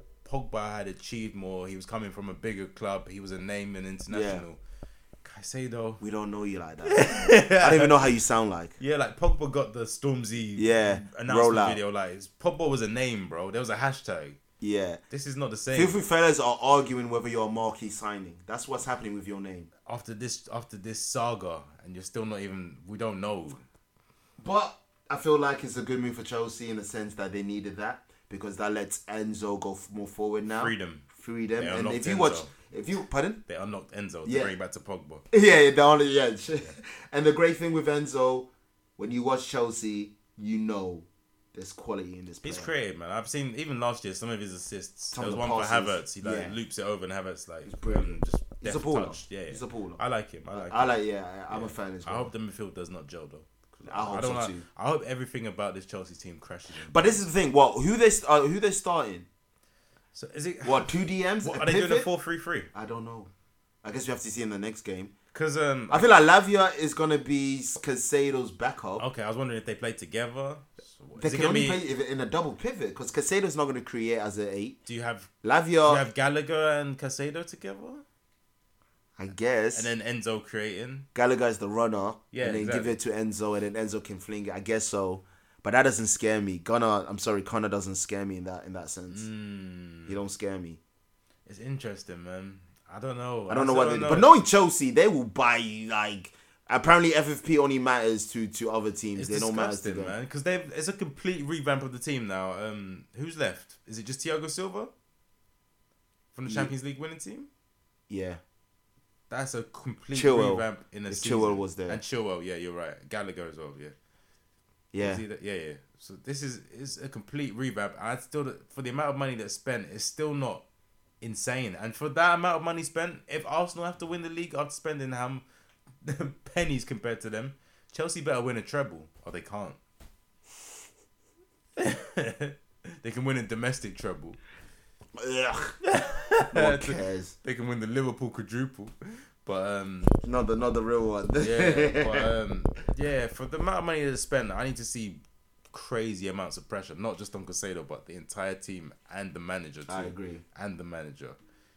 Pogba had achieved more. He was coming from a bigger club. He was a name and international. Caicedo. We don't know you like that. I don't even know how you sound like. Yeah, like Pogba got the Stormzy Yeah, announcement rollout. video. Like it's- Pogba was a name, bro. There was a hashtag. Yeah. This is not the Feel same. free, fellas are arguing whether you're a marquee signing. That's what's happening with your name. after this, after this saga, and you're still not even. We don't know. But I feel like it's a good move for Chelsea in the sense that they needed that because that lets Enzo go f- more forward now. Freedom. Freedom. They and unlocked if you Enzo. watch, if you pardon, They unlocked Enzo Yeah. to bring it back to Pogba. yeah, yeah, the only yeah. shit. And the great thing with Enzo, when you watch Chelsea, you know there's quality in this. Player. He's creative, man. I've seen even last year some of his assists. Some there of was the one passes, for Havertz. He like yeah. loops it over and Havertz like um, brilliant. just He's deft a baller. touch. Yeah, yeah, He's a baller. I like him. I like. I him. like. Yeah, I- I'm a fan as I well. hope the midfield does not gel though. 'Cause I hope don't so like- too. I hope everything about this Chelsea team crashes. in. But this is the thing. Well, who they uh, who they starting? so is it What two DMs? What, A are they doing a pivot? four three three? I don't know. I guess we have to see in the next game. Because um, I feel like Lavia is gonna be Casado's backup. okay, I was wondering if they play together. So what- They is it can gonna only be? play if- in a double pivot because Casado's not gonna create as an eight. do you have do Lavia, you have Gallagher and Casado together, I guess, and then Enzo creating? Gallagher is the runner. Yeah, and then give exactly. it to Enzo, and then Enzo can fling it. I guess so, but that doesn't scare me. Gunnar, I'm sorry, Connor doesn't scare me in that in that sense. Hmm. You don't scare me. It's interesting, man. I don't know. I don't know still what they don't but knowing Chelsea, they will buy you like. Apparently, FFP only matters to to other teams. It's they don't matter to disgusting, them. man. Because they it's a complete revamp of the team now. Um, who's left? Is it just Thiago Silva from the Champions League winning team? Yeah, That's a complete Chilwell. revamp in a If season. Chilwell was there. and Chilwell, yeah, you're right. Gallagher as well, yeah. yeah. Is he the- yeah, yeah. So this is is a complete revamp. And I still for the amount of money that's spent, it's still not insane. And for that amount of money spent, if Arsenal have to win the league after spending ham pennies compared to them, Chelsea better win a treble or they can't. they can win a domestic treble. Ugh. no one cares. They can win the Liverpool quadruple. But um Not the not the real one. yeah, but, um, yeah. For the amount of money they spend, I need to see crazy amounts of pressure, not just on Casado, but the entire team and the manager. Too, I agree. And the manager,